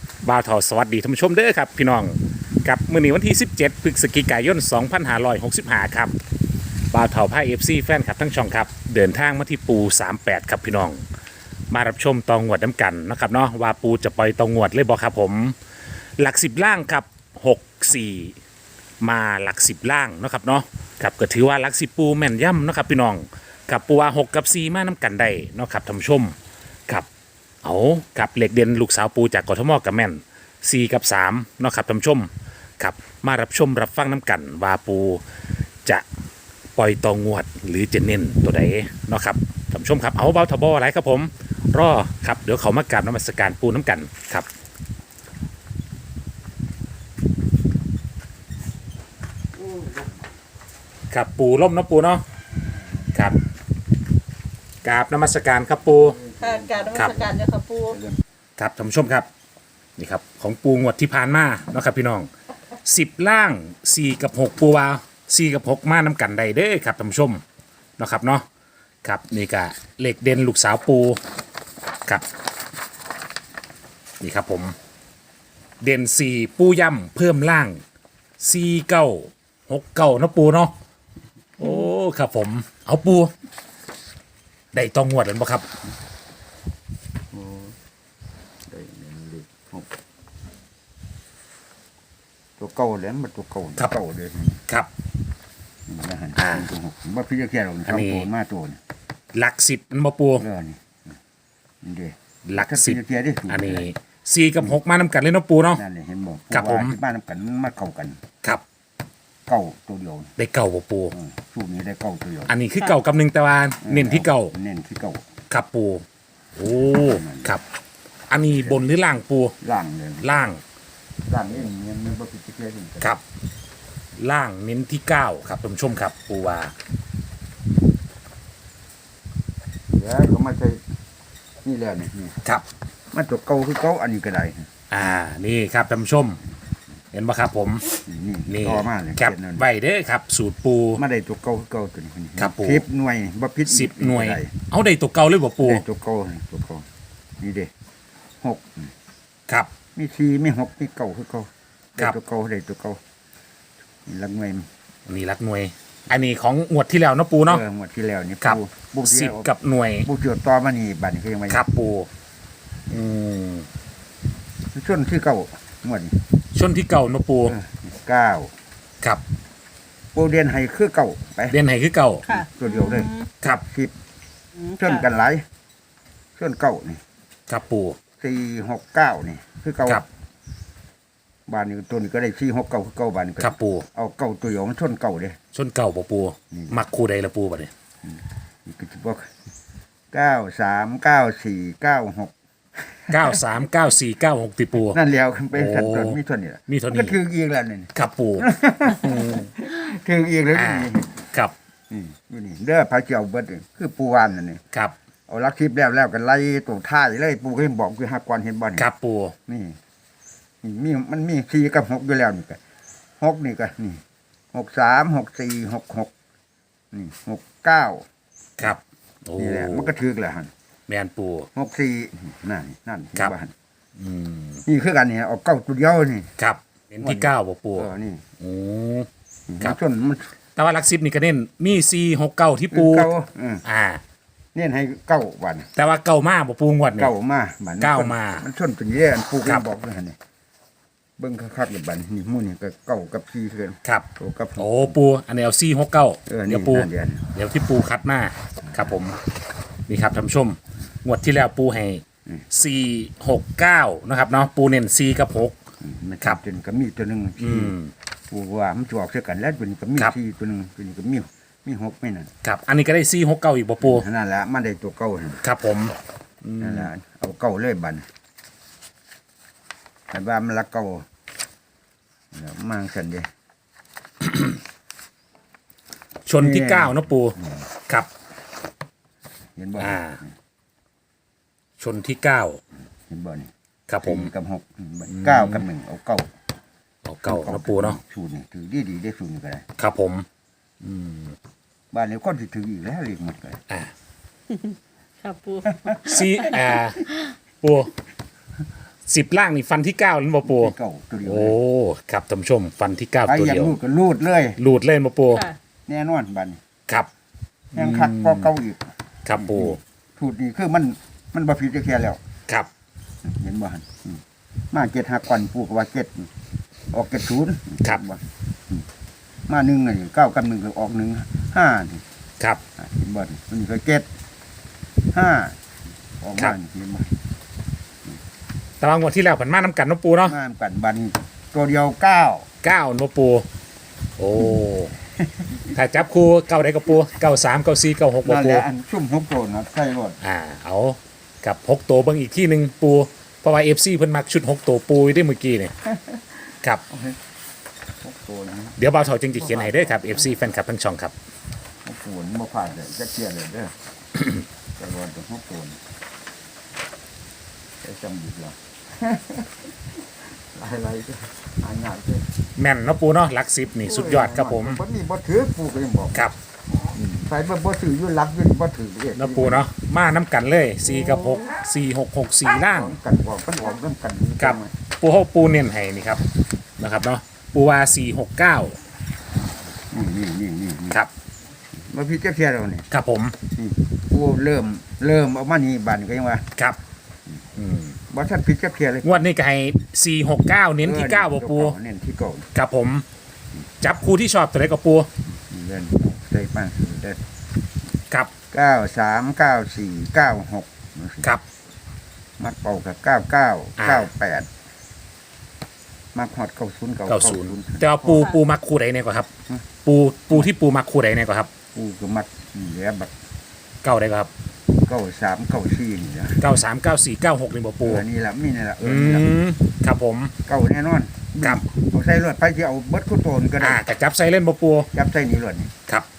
บ่าวทอสวัสดีท่านผู้ชมเด้อครับ พี่น้องกับมื้อนี้วันที่ 17พฤศจิกายน 2565 ครับบ่าวทอผ้าเอฟซีแฟนครับทั้งช่องครับ เดินทางมาที่ปู 38 ครับพี่น้อง มารับชมตองงวดน้ำกันนะครับเนาะว่าปูจะปล่อยตองงวดเลยบอกครับผม หลักสิบล่างครับ 64 มาหลักสิบล่างนะครับเนาะครับก็ถือว่าหลักสิบปูแม่นย่ำนะครับพี่น้องกับปูว่า6กับ4มาน้ำกันได้เนาะครับท่านผู้ชม เอากับเหล็กเด่นลูกสาวปูจากกทมกับแม่น4กับ3เนาะครับท่านผู้ชมครับมารับชมรับฟังน้ำกันว่าปูจะปล่อยตองงวดหรือจะเน้นตัวใดเนาะครับท่านผู้ชมครับเอาเบาทบออะไรครับผม รอครับเดี๋ยวเขามากราบน้ำมัสการปูน้ำกันครับครับปูล่มเนาะปูเนาะครับกราบนมัสการครับปู ค่ะการนมัสการเจ้าค่ะปูครับท่านผู้ชมครับนี่ครับของปูงวดที่ผ่านมาเนาะครับพี่น้องสิบล่างสี่กับหกปูวาสี่กับหกมาน้ำกันใดเด้อครับท่านผู้ชมเนาะครับเนาะครับนี่ก็เหล็กเด่นลูกสาวปูครับนี่ครับผม เด่นสี่ปูย่ำเพิ่มล่างสี่เก้าหกเก้านาะปูเนาะโอ้ครับผม เอาปู ได้ต้องงวดแล้วบ่ครับ ได้เงินเลขหกตัว เก่าแหล้วมันตัวเก่าครับ เก่าเลยครับ นะฮะอ่าตัวหกว่าพี่จะแค่เราอันทำนี้ตัวมาตัวนี่หลักสิบมันบ่ปูเรื่องนี้นี่เด้หลักสิบ ถ้าพี่จะแค่ได้ถูกอันนี้สี่กับหกมานำกันเลยเนาะปูเนาะ นั่นเลยเห็นบอกครับผมที่บ้านน้ำกันมันมาเก่ากันครับเก่าตัวเดียวได้เก่าบ่ปูอืมสูตรนี้ได้เก่าตัวเดียวอันนี้คือเก่ากับหนึ่งแต่ว่าเน้นที่เก่าเน้นที่เก่าครับปู โอ้ ครับ อันนี้บนหรือล่างปู ล่างเลยล่าง ล่างเองยังมีบ่ผิดจะแค่ถึงครับ ล่างเน้นที่เก้าครับท่านผู้ชมครับปูว่าเดี๋ยวก็มาใช้นี่แหละนี่นี่ครับมันตัวเก่าคือเก่าอันนี้ก็ได้อ่านี่ครับท่านผู้ชม เห็นปะครับผมนี่นี่ต่อมาเลยแคปเขียนนั่นไว้เด้อครับ สูตรปู มาได้ตัวเก่าเก่าตัวนี้ครับผมสิบหน่วยบ่ผิดสิบหน่วย ได้เอาได้ตัวเก่าเลยบ่ปูได้ตัวเก่านี่ตัวเก่านี่เด้หกครับ มีสี่มีหกมีเก่าคือเก่าครัได้บตัวเก่าได้ตัวเก่านี่ลังหน่วยนี่รักหน่วย อันนี้ของงวดที่แล้วเนาะปูเนาะ เออหมดที่แล้วนี่ครับ ปูบุกสิเดีบยวกับหน่วย บุกเดียวต่อมานี่บัดนี้คือยังไงครับปูอืมส่วนที่เก่าหมดนี่ชนที่เก่าเนาะปูเออเก้าครับปูเรียนให้คือเก่าไปเด่นไหนคือเก่าค่ะตัวเดียวเลยครับสิบอืมส่วนกันหลายส่วนเก่านี่ครับปู สี่หกเก้านี่ คือเก่าครับบ้านนี้ตัวนี้ก็ได้สี่หกเก้าคือเก่าบ้านนี้ก็ครับปูเอาเก่าตัวเดียวมันส่วนเก่าเลย ชนเก่าบ่ปูนี่มักคู่ใดละปูบัดนี้นี่ก็จะบอกเก้าสามเก้าสี่เก้าหกเก้าสามเก้าสี่เก้าหกติปู นั่นแล้วเป็นสันโอ้ตนมีเท่านี้ล่ะมีเท่านี้ ก็ถืออีกแล้วนี่ครับปูถืออีกแล้วอ่านี่ครับ นี่อยู่นี่เด้อพระเจ้าเบิดนี่คือปูวานนั่นนี่ ครับ เอาลักทิพย์แล้วแล้วกันไล่ตัวท้ายเลยปูก็ยังบอกคือหักกวนเห็นบ่นี่ครับปูนี่นี่มีมันมีสี่กับหกอยู่แล้วนี่ก็หกนี่ก็นี่หกสามหกสี่หกหกนี่หกเก้าครับโอ้นี่แหละมันก็ถือแล้วหันแมนปูหกสี่นั่นนั่นครับเห็นบ่หั่นอืมนี่คือกันนี่เอาเก้าตัวเดียวนี่ครับเน้นที่เก้าบ่ปูเออนี่โอ้คครัรับบส่วนมันแต่ว่าหลักสิบนี่ก็เน้นมีสี่หกเก้าที่ปูเก้าเอออ่า เนี่ยให้เก้าวันแต่ว่าเก้ามาบ่ปูงวดนี่ เก้ามาบัดนี้เก้ามามันส่วนตัวนี้อันปูก็ครับบอกเลยหั่นนี่เบิ่งคักๆเลยบัดนี้นี่หมู่นี่ก็เก้ากับสี่คือกันครับโตกับหก โอ้ปูอันนี้เอาสี่หกเก้าเออนี่เดี๋ยวปูนั่นเดือนเดี๋ยวที่ปูคัดมาครับผมนี่ครับท่านผู้ชมงวดที่แล้วปูให้สี่หกเก้านะครับเนาะปูเน้นสี่กับหก มันครับ จนก็มีตัวหนึงอืที่มปูว่ามันจะออกเสียกันแล้วตัวนี้ก็มีครับสี่ตัวหนึงตัวนี้ก็มี มีหกไม่นั่นครับ อันนี้ก็ได้สี่หกเก้าอีกบ่ปูนั่นแหละมันได้ตัวเก้านั่นครับผมนั่นแหละเอาเก้าเลยบัดแต่ว่ามันละเก้าแล้วมางสันเดะชนที่นี่เก้านะปูครับเห็นบ่อ่า ชนที่เก้าเห็นบ่นี่ครับผมสี่กับหกเก้ากับหนึ่งเอาเก้าเอาเก้านะปูเนาะสูตรนี่ถือดีดีๆได้สูตรนี่ก็ได้ครับผม บ้านนี้คนที่ถืออีกแล้วเรียกหมดเลยอ่าค่ะปูสี่อ่าปูสิบล่างนี่ฟันที่เก้าแล้วบ่ปูเก่าตัวเดียวโอ้ครับท่านผู้ชมฟันที่เก้าใครตัวอยากเดียวรูดก็รูดเลย หลุดเล่นบ่ปูค่ะแน่นอนบัดนครับยังคักก็เก่าอีกครับปูถูดนี่คือมันมันบ่ผิดจะแค่แล้ว ครับเห็นบ่หันอืมมาเจ็ดหักก่อนปลูกว่าเจ็ดออกเจ็ดศูนย์ครับ เห็นอืม มาหนึ่งนี่เก้ากับหนึ่งก็ออกหนึ่งห้านี่ครับอะเห็นบ่นี่มันก็เจ็ดห้าออกครัมาบนี่เห็นบ่แต่ว่างวดที่แล้วผันมาน้ำกันเนาะปูเนาะงานกันบัดนตัวเดียวเก้าเก้าเนาะปู โอ้ถ้าจับคู่เก้าได้กับปูเก้าสามเก้าสี่เก้าหกบ่นั่นปูแหละอันชุ่มหกโกรนะใส่รถอ่า เอากับหกตัวเบิ่งอีกที่หนึ่งปูเพราะว่าเอฟซีเพิ่นมักชุดหกตัวปูอยู่ได้เมื่อกี้เนี่ยครับ หกโกรนะเดี๋ยวเบาเถาจึงจะเขียนให้เด้อครับ FC แฟนคลับทั้งช่องครับ หกโกรนบ่ผ่านเลยจะเกลียดเลยเด้อใส่รถตัวหกโกรนใช้จำบิดแล้วอะไรๆก็หายากเลยแม่นเนาะปูเนาะหลักสิบนี่สุดยอดครับผมบ่มีบ่ถือปูก็ยังบอกครับใส่บ่บ่ถืออยู่หลักอยู่บ่ถือเด้เนาะปูเนาะมาน้ำกันเลย4กับ6 4 6 6 4ล่าง กันบอกกันออกนำกันครับปูเฮาปูเน้นให้นี่ครับนะครับเนาะ ปูว่า4 6 9นี่นี่นี่นี่ครับบ่พี่จะเทียแล้วนี่ครับผมปูเริ่มเริ่มเอามานี่บันก็ยังว่าครับ อืมบ่ทันพี่จะเทียเลยงวดนี้ก็ให้4 6 9เน้นที่9บ่ปู เน้นที่เก่าครับผม จับคู่ที่ชอบตัวไหนกับปู เล่นใส่ป้าเด้อครับ เก้าสามเก้าสี่เก้าหกครับ มัดเป่ากับเก้าเก้าอ่าเก้าแปด มักฮอดเก้าศูนย์เก้าเก้าศูนย์แต่ว่าปูปูมักคู่ใดเนี่ยกว่าครับ ปูปูที่ปูมักคู่ใดเนี่ยกว่าครับปูก็มัดนี่แหละบักเก้าได้กว่าครับเก้าสามเก้าสี่นี่นะเก้าสามเก้าสี่เก้าหกนี่บ่เอปูอนี่แหละมีนี่แหละเออือนี่แหละมครับผม เก้าแน่นอนครับ เอาใส่รถไปที่เอาเบิดคู่โตนก็ได้อ่ากระจับใส่เล่นบ่ปูจับใส่นี่รถนี่ครับ